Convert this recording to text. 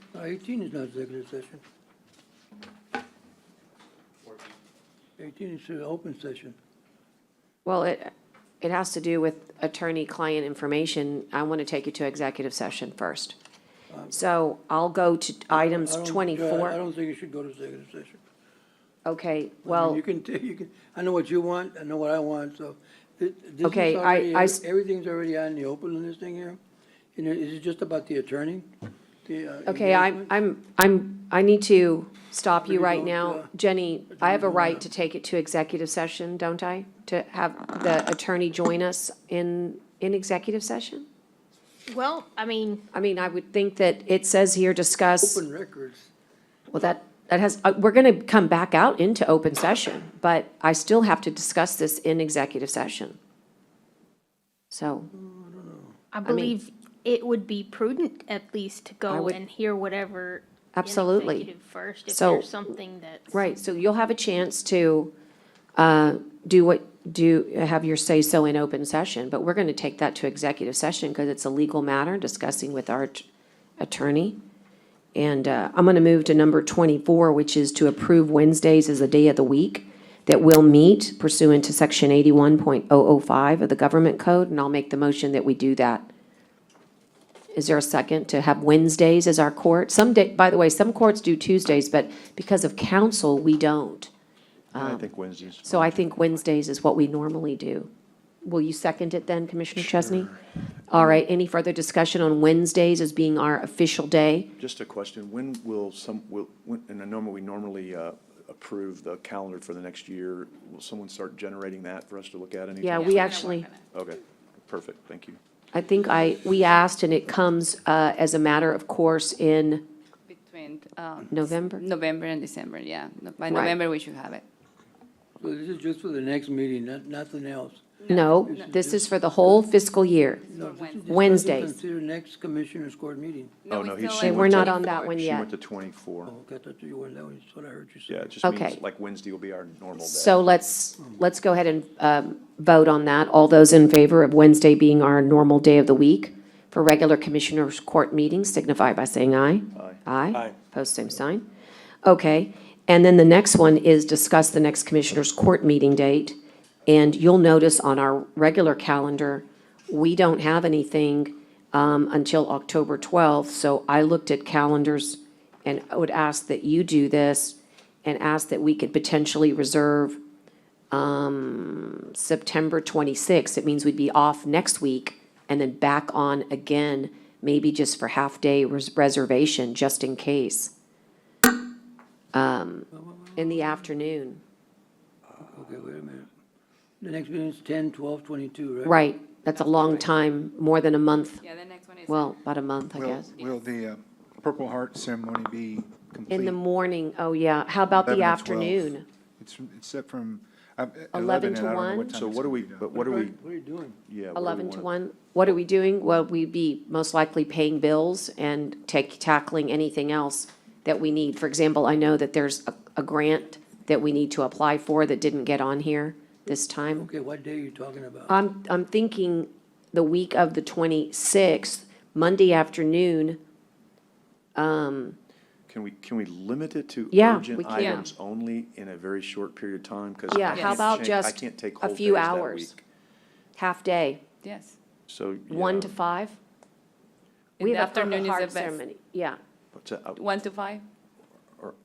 No, 18 is not executive session. 18 is an open session. Well, it, it has to do with attorney-client information. I want to take you to executive session first. So I'll go to Um, I items don't- uh, I twenty-four. don't think you should go to executive session. Okay, I mean, well. You can, ta- you can, I know what you want, I know what I want, so thi- this is Okay, I- already, I s- everything's already out in the open in this thing here. You know, is it just about the attorney? The, uh, Okay, I'm, engagement? I'm, I'm, I need to stop you Pretty right vote, uh, now. Jenny, I have a attorney right join to take it to executive session, don't I? To have the attorney join us in, in executive session? Well, I mean, I mean, I would think that it says here, discuss, Open records. well, that, that has, uh, we're gonna come back out into open session, but I still have to discuss this in executive session. So, I believe it would be prudent at least to I go would- and hear whatever. in Absolutely. executive First, if So- there's something that's. right, so you'll have a chance to, uh, do what, do, have your say-so in open session, but we're gonna take that to executive session, because it's a legal matter, discussing with our att- attorney. And uh, I'm going to move to number 24, which is to approve Wednesdays as a day of the week that will meet pursuant to Section 81.005 of the Government Code, and I'll make the motion that we do that. Is there a second to have Wednesdays as our court? Some day, by the way, some courts do Tuesdays, but because of council, we don't. I think Wednesdays. Um, So I think Wednesdays is what we normally do. Will you second it then, Commissioner Chesney? All right, any further discussion on Wednesdays as being our official day? Just a question, when will some, will, when, and I normally, we normally uh, approve the calendar for the next year. Will someone start generating that for us to look at anytime? Yeah, we actually. Okay, perfect, thank you. I think I, we asked, and it comes uh, as a matter of course in Between uh, November. November and December, yeah. No- By Right. November, we should have it. So this is just for the next meeting, not, nothing else. No, this is for the whole fiscal year. No, this is just- Wednesdays. this is Consider next commissioners' court meeting. Oh, no, it's he- not she like And we're not the on that 24th. one She yet. went to twenty-four. Oh, okay, I thought you were, that was what I heard you say. Yeah, it just means Okay. like Wednesday will be our normal day. So let's, let's go ahead and um, vote on that. All those in favor of Wednesday being our normal day of the week for regular commissioners' court meetings signify by saying aye. Aye. Aye. Aye. Post same sign. Okay. And then the next one is discuss the next commissioners' court meeting date. And you'll notice on our regular calendar, we don't have anything um, until October 12th. So I looked at calendars and I would ask that you do this and ask that we could potentially reserve um, September 26th. It means we'd be off next week and then back on again, maybe just for half-day res- reservation, just in case. Um, In the afternoon, Okay, wait a minute. The next meeting is 10, 12, 22, right? right, that's a long time, more than a month, Yeah, the next one is. well, about a month, I Will, guess. will the uh, Purple Heart ceremony be complete? In the morning, oh yeah, how about 11 the to 12? afternoon? It's, it's set from uh, 11 11 to and I don't know 1? what time So it's what do gonna we, be done. but what do we, What are you doing? yeah. what do we 11 to wanna- 1, what are we doing? Well, we'd be most likely paying bills and take, tackling anything else that we need. For example, I know that there's a, a grant that we need to apply for that didn't get on here this time. Okay, what day are you talking about? I'm, I'm thinking the week of the 26th, Monday afternoon, Can we, can we limit it to Yeah, we urgent can. items only in a very short period of time? 'Cause I Yeah, can't how about change- I just can't take a whole few days that hours? week. half-day, Yes. 1 to So, 5. In We the have a Purple afternoon is the Heart best. ceremony. Yeah, yeah. To- uh, One to five?